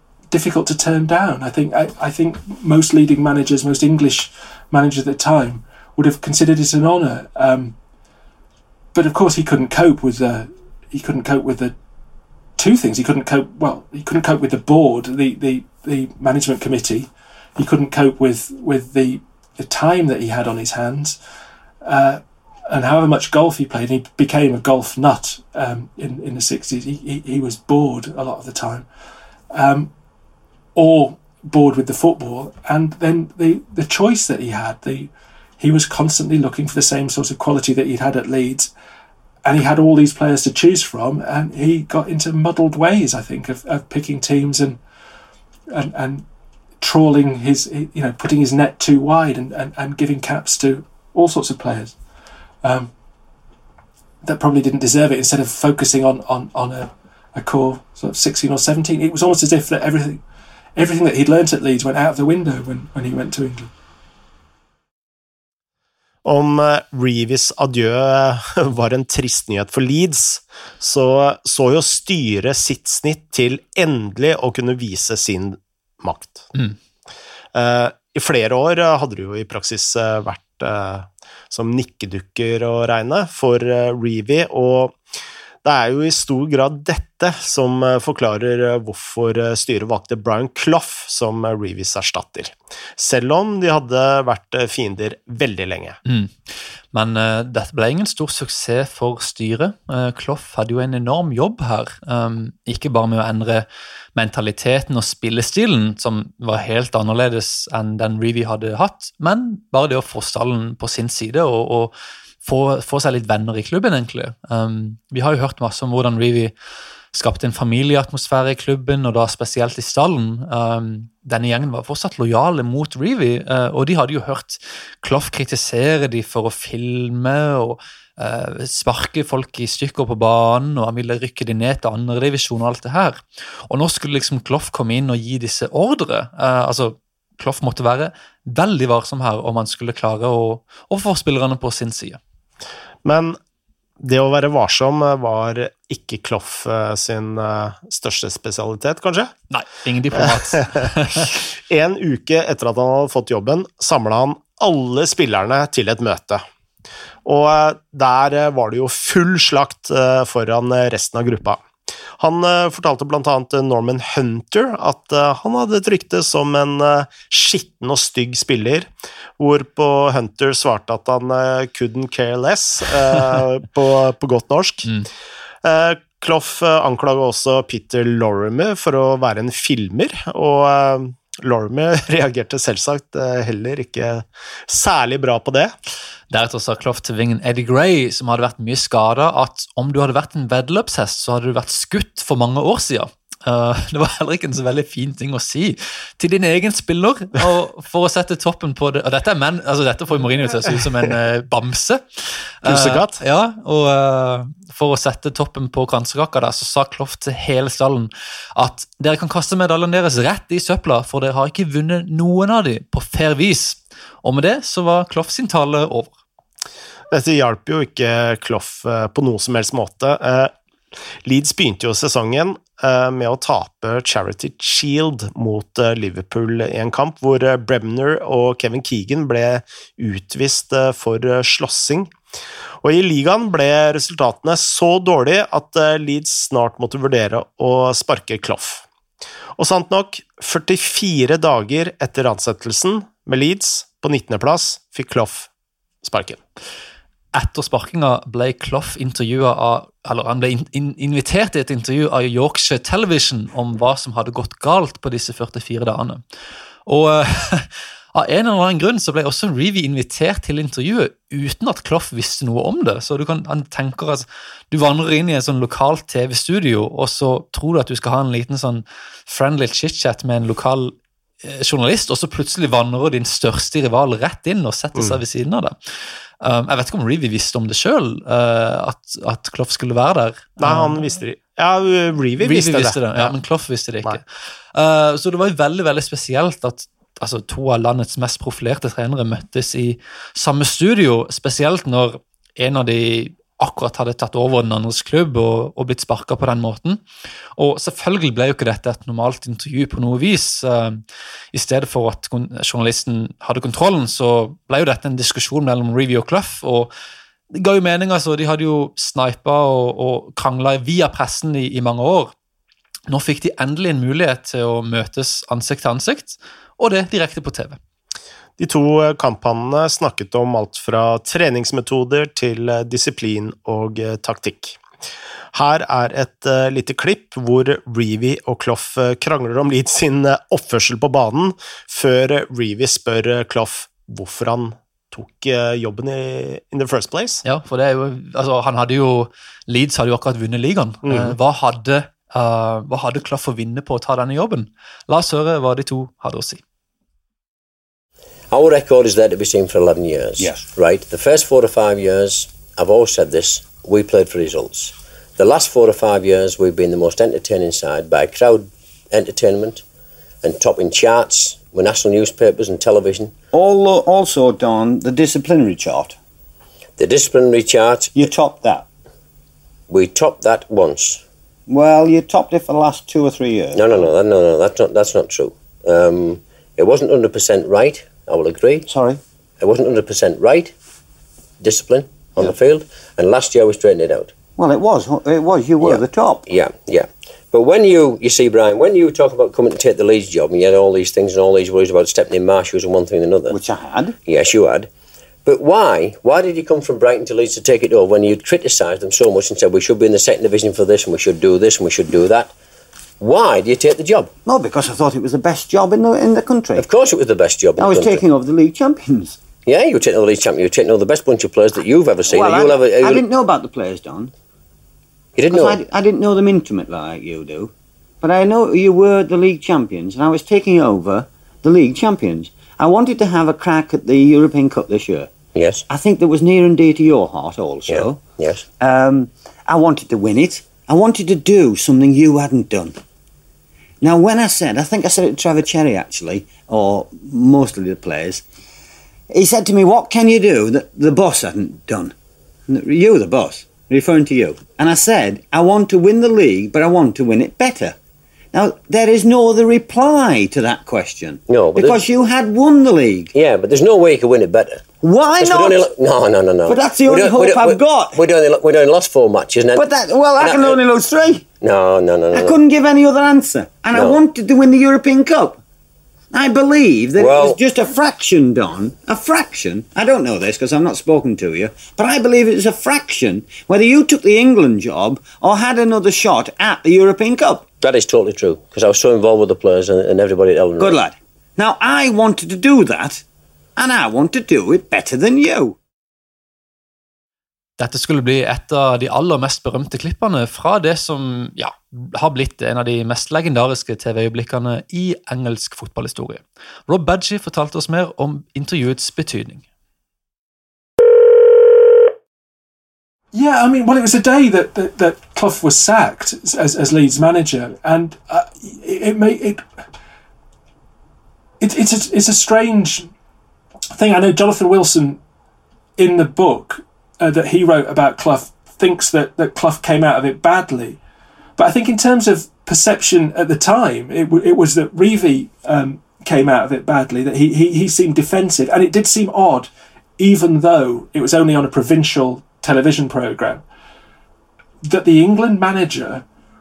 difficult to turn down. I think I, I think most leading managers, most English managers at the time, would have considered it an honour. Um, but of course, he couldn't cope with the he couldn't cope with the two things. He couldn't cope well. He couldn't cope with the board, the the, the management committee. He couldn't cope with with the the time that he had on his hands, uh, and however much golf he played, he became a golf nut um, in in the sixties. He, he, he was bored a lot of the time, um, or bored with the football. And then the the choice that he had, the he was constantly looking for the same sort of quality that he'd had at Leeds and he had all these players to choose from, and he got into muddled ways. I think of, of picking teams and and and trawling his, you know, putting his net too wide and, and, and giving caps to all sorts of players um, that probably didn't deserve it. Instead of focusing on on on a, a core sort of sixteen or seventeen, it was almost as if that everything everything that he'd learnt at Leeds went out of the window when when he went to England. Om eh, Reeves adjø eh, var en trist nyhet for Leeds, så så jo styret sitt snitt til endelig å kunne vise sin makt. Mm. Uh, I flere år hadde det jo i praksis vært uh, som nikkedukker å regne for uh, Reevy, og det er jo i stor grad dette som eh, forklarer eh, hvorfor eh, styret valgte Brian Clough som Reeves erstatter, selv om de hadde vært fiender veldig lenge. Mm. Men uh, dette ble ingen stor suksess for styret. Uh, Clough hadde jo en enorm jobb her. Um, ikke bare med å endre mentaliteten og spillestilen, som var helt annerledes enn den Reevy hadde hatt, men bare det å få stallen på sin side og, og få, få, seg litt venner i klubben, egentlig. Um, vi har jo hørt masse om hvordan Reevy skapte en familieatmosfære i klubben, og da spesielt i stallen. Um, denne gjengen var fortsatt lojale mot Reevy, uh, og de hadde jo hørt Clough kritisere de for å filme og uh, sparke folk i stykker på banen, og han ville rykke de ned til andredivisjon og alt det her. Og nå skulle liksom Clough komme inn og gi disse ordre. Uh, altså Clough måtte være veldig varsom her om han skulle klare å, å få spillerne på sin side. Men det å være varsom var ikke Kloff eh, sin eh, største spesialitet, kanskje? Nei, ingen diplomat. en uke etter at han hadde fått jobben, samla han alle spillerne til et møte. Og eh, der var det jo full slakt foran resten av gruppa. Han uh, fortalte blant annet Norman Hunter at uh, han hadde et rykte som en skitten og stygg spiller, hvorpå Hunter svarte at han couldn't care less, på, på, godt norsk. Mm. Clough anklaga også Peter Lorimer for å være en filmer, og Lorimer reagerte selvsagt heller ikke særlig bra på det. Deretter sa Clough til vingen Eddie Gray, som hadde vært mye skada, at om du hadde vært en veddeløpshest, så hadde du vært skutt for mange år siden. Uh, det var heller ikke en så veldig fin ting å si til din egen spiller. og For å sette toppen på det og Dette er menn, altså dette får Mourinho til å se ut som en uh, bamse. Uh, ja, og For å sette toppen på kransekaka der, så sa Kloff til hele stallen at dere kan kaste medaljene deres rett i søpla, for dere har ikke vunnet noen av dem på fair vis. Og med det så var Kloff sin tale over. Dette hjalp jo ikke Kloff på noe som helst måte. Leeds begynte jo sesongen eh, med å tape Charity Shield mot eh, Liverpool i en kamp hvor eh, Bremner og Kevin Keegan ble utvist for slåssing. Og I ligaen ble resultatene så dårlige at Leeds snart måtte vurdere å sparke Clough. Og sant nok, 44 dager etter ansettelsen med Leeds på 19.-plass fikk Clough sparken etter sparkinga ble Clough av eller Han ble in invitert i et intervju av Yorkshire Television om hva som hadde gått galt på disse 44 dagene. Og uh, av en eller annen grunn så ble også Reevy invitert til intervjuet uten at Clough visste noe om det. Så du kan han tenker at du vandrer inn i et sånn lokalt TV-studio, og så tror du at du skal ha en liten sånn friendly chit-chat med en lokal eh, journalist, og så plutselig vandrer din største rival rett inn og setter seg mm. ved siden av deg. Um, jeg vet ikke om Reevy visste om det sjøl, uh, at, at Clough skulle være der. Nei, han um, visste det. Ja, Reevy visste, visste, det. Ja, Men Clough visste det ikke. Uh, så det var veldig veldig spesielt at altså, to av landets mest profilerte trenere møttes i samme studio, spesielt når en av de akkurat hadde tatt over den andres klubb og, og blitt sparka på den måten. Og selvfølgelig ble jo ikke dette et normalt intervju på noe vis. Uh, I stedet for at journalisten hadde kontrollen, så ble jo dette en diskusjon mellom Review og Clough. og det ga jo mening, altså. De hadde jo snipa og, og krangla via pressen i, i mange år. Nå fikk de endelig en mulighet til å møtes ansikt til ansikt, og det direkte på TV. De to kamphannene snakket om alt fra treningsmetoder til eh, disiplin og eh, taktikk. Her er et lite klipp hvor Reevy og Clough krangler om Leeds sin oppførsel på banen, før Reevy spør Clough hvorfor han tok jobben i in the first place. Ja, for det er jo Altså, han hadde jo Leeds hadde jo akkurat vunnet ligaen. Mm. Hva hadde, uh, hva hadde Clough å vinne på å ta denne jobben? La oss høre hva de to hadde å si. Our record is there to be seen for 11 years. Yes. Right? The first four or five years, I've always said this, we played for results. The last four or five years, we've been the most entertaining side by crowd entertainment and topping charts with national newspapers and television. All, also, Don, the disciplinary chart. The disciplinary chart. You topped that. We topped that once. Well, you topped it for the last two or three years. No, no, no, no, no. That's not. That's not true. Um, it wasn't hundred percent right. I will agree. Sorry? I wasn't 100% right, discipline on yeah. the field, and last year we straightened it out. Well, it was. It was. You were yeah. the top. Yeah, yeah. But when you, you see, Brian, when you talk about coming to take the Leeds job and you had all these things and all these worries about stepping in my shoes and one thing and another. Which I had. Yes, you had. But why? Why did you come from Brighton to Leeds to take it over when you'd criticised them so much and said we should be in the second division for this and we should do this and we should do that? Why do you take the job? No, because I thought it was the best job in the in the country. Of course, it was the best job. I was country. taking over the league champions. Yeah, you were taking over the league champions. You were taking over the best bunch of players that you've ever seen. Well, I, ever, I didn't know about the players, Don. You didn't know? I, I didn't know them intimately like you do. But I know you were the league champions, and I was taking over the league champions. I wanted to have a crack at the European Cup this year. Yes. I think that was near and dear to your heart also. Yeah. Yes. Um, I wanted to win it. I wanted to do something you hadn't done. Now, when I said, I think I said it to Trevor Cherry actually, or mostly the players, he said to me, What can you do that the boss hadn't done? You, the boss, referring to you. And I said, I want to win the league, but I want to win it better. Now, there is no other reply to that question. No, because you had won the league. Yeah, but there's no way you could win it better. Why not? Only, no, no, no, no. But that's the only hope I've got. We'd only, we'd only lost four matches. Then, but that, well, I can only lose three. No, no, no, no. I no. couldn't give any other answer. And I wanted to win the European Cup. I believe that it was just a fraction done. A fraction. I don't know this because I've not spoken to you. But I believe it was a fraction whether you took the England job or had another shot at the European Cup. That is totally true because I was so involved with the players and, and everybody at Elland Good lad. Now I wanted to do that, and I want to do it better than you. Dette skulle bli et av de aller mest berømte klippene fra det som ja, har blitt en av de mest legendariske TV-øyeblikkene i engelsk fotballhistorie. Rob Badgie fortalte oss mer om intervjuets betydning. Yeah, I mean, well, it was a day that, that, that Clough was sacked as, as Leeds manager, and uh, it, it may, it. It, it's a, it's a strange thing. I know Jonathan Wilson, in the book uh, that he wrote about Clough, thinks that that Clough came out of it badly, but I think in terms of perception at the time, it, w- it was that Revie um, came out of it badly. That he, he he seemed defensive, and it did seem odd, even though it was only on a provincial television program. That the England manager